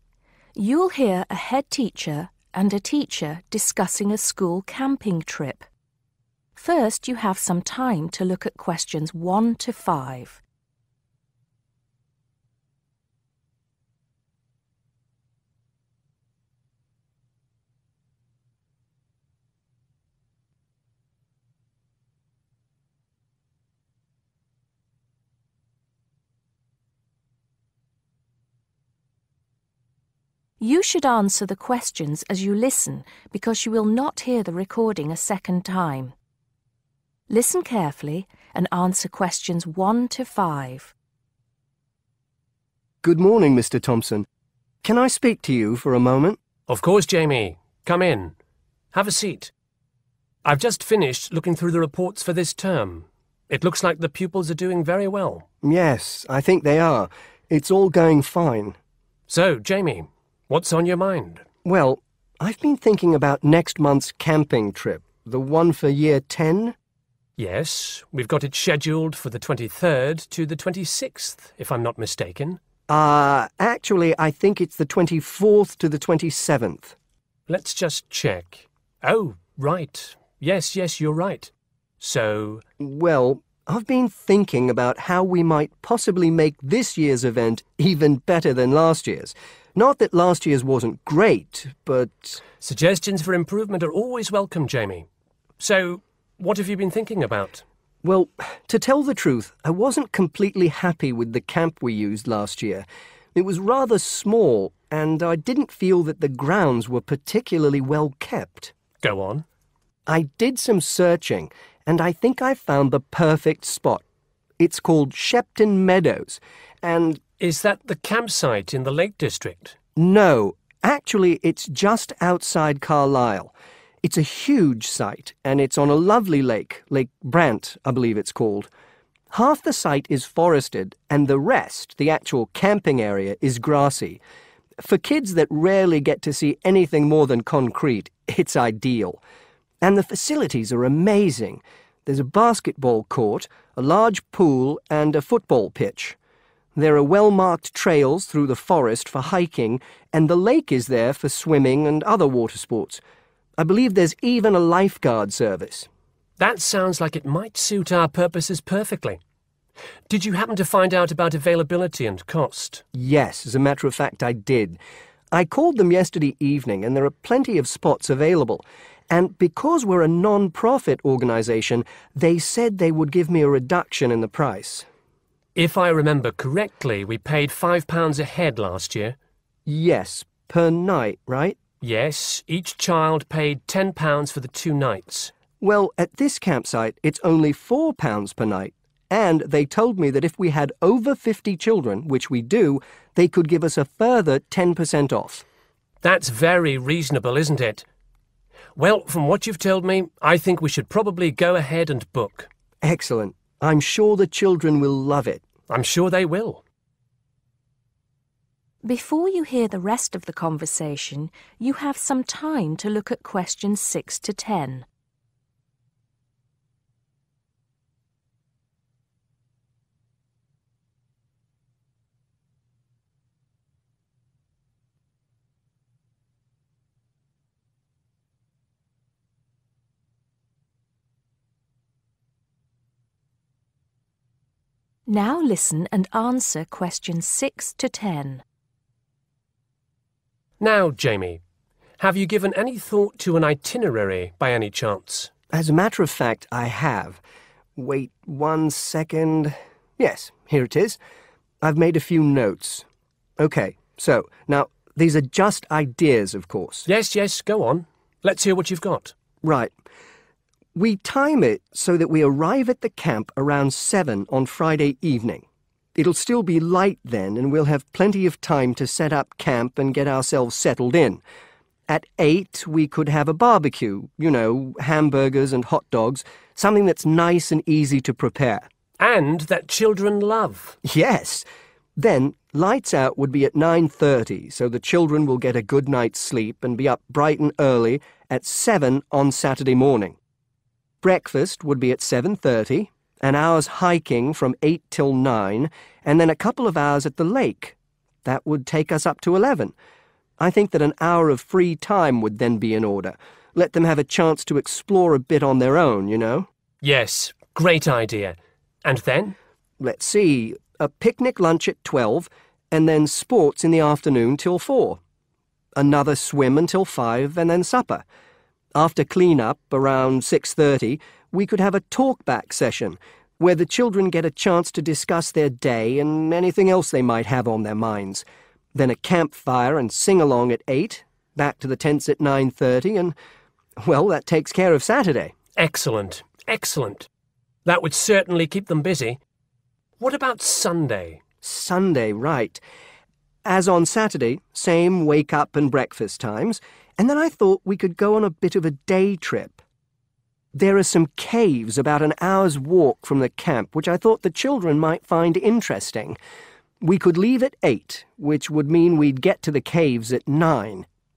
You'll hear a head teacher and a teacher discussing a school camping trip. First, you have some time to look at questions 1 to 5. You should answer the questions as you listen because you will not hear the recording a second time. Listen carefully and answer questions 1 to 5. Good morning, Mr. Thompson. Can I speak to you for a moment? Of course, Jamie. Come in. Have a seat. I've just finished looking through the reports for this term. It looks like the pupils are doing very well. Yes, I think they are. It's all going fine. So, Jamie, what's on your mind? Well, I've been thinking about next month's camping trip, the one for year 10. Yes, we've got it scheduled for the 23rd to the 26th, if I'm not mistaken. Uh, actually, I think it's the 24th to the 27th. Let's just check. Oh, right. Yes, yes, you're right. So, Well, I've been thinking about how we might possibly make this year's event even better than last year's. Not that last year's wasn't great, but suggestions for improvement are always welcome, Jamie. So, what have you been thinking about? Well, to tell the truth, I wasn't completely happy with the camp we used last year. It was rather small, and I didn't feel that the grounds were particularly well kept. Go on. I did some searching, and I think I found the perfect spot. It's called Shepton Meadows, and Is that the campsite in the Lake District? no, actually, it's just outside Carlisle. It's a huge site, and it's on a lovely lake, Lake Brant, I believe it's called. Half the site is forested, and the rest, the actual camping area, is grassy. For kids that rarely get to see anything more than concrete, it's ideal. And the facilities are amazing. There's a basketball court, a large pool, and a football pitch. There are well marked trails through the forest for hiking, and the lake is there for swimming and other water sports. I believe there's even a lifeguard service. That sounds like it might suit our purposes perfectly. Did you happen to find out about availability and cost? Yes, as a matter of fact, I did. I called them yesterday evening, and there are plenty of spots available. And because we're a non profit organisation, they said they would give me a reduction in the price. If I remember correctly, we paid £5 a head last year. Yes, per night, right? Yes, each child paid £10 for the two nights. Well, at this campsite, it's only £4 per night. And they told me that if we had over 50 children, which we do, they could give us a further 10% off. That's very reasonable, isn't it? Well, from what you've told me, I think we should probably go ahead and book. Excellent. I'm sure the children will love it. I'm sure they will. Before you hear the rest of the conversation, you have some time to look at questions 6 to 10. Now listen and answer questions 6 to 10. Now, Jamie, have you given any thought to an itinerary by any chance? As a matter of fact, I have. Wait one second. Yes, here it is. I've made a few notes. Okay, so, now, these are just ideas, of course. Yes, yes, go on. Let's hear what you've got. Right. We time it so that we arrive at the camp around 7 on Friday evening. It'll still be light then, and we'll have plenty of time to set up camp and get ourselves settled in. At 8, we could have a barbecue, you know, hamburgers and hot dogs, something that's nice and easy to prepare. And that children love. Yes. Then lights out would be at 9:30 so the children will get a good night's sleep and be up bright and early at 7 on Saturday morning. Breakfast would be at 7:30 an hour's hiking from 8 till 9, and then a couple of hours at the lake. That would take us up to 11. I think that an hour of free time would then be in order. Let them have a chance to explore a bit on their own, you know? Yes, great idea. And then? Let's see, a picnic lunch at 12, and then sports in the afternoon till 4. Another swim until 5, and then supper. After clean-up, around 6.30, we could have a talk-back session where the children get a chance to discuss their day and anything else they might have on their minds. Then a campfire and sing-along at 8, back to the tents at 9.30, and, well, that takes care of Saturday. Excellent, excellent. That would certainly keep them busy. What about Sunday? Sunday, right. As on Saturday, same wake up and breakfast times, and then I thought we could go on a bit of a day trip. There are some caves about an hour's walk from the camp which I thought the children might find interesting. We could leave at eight, which would mean we'd get to the caves at nine.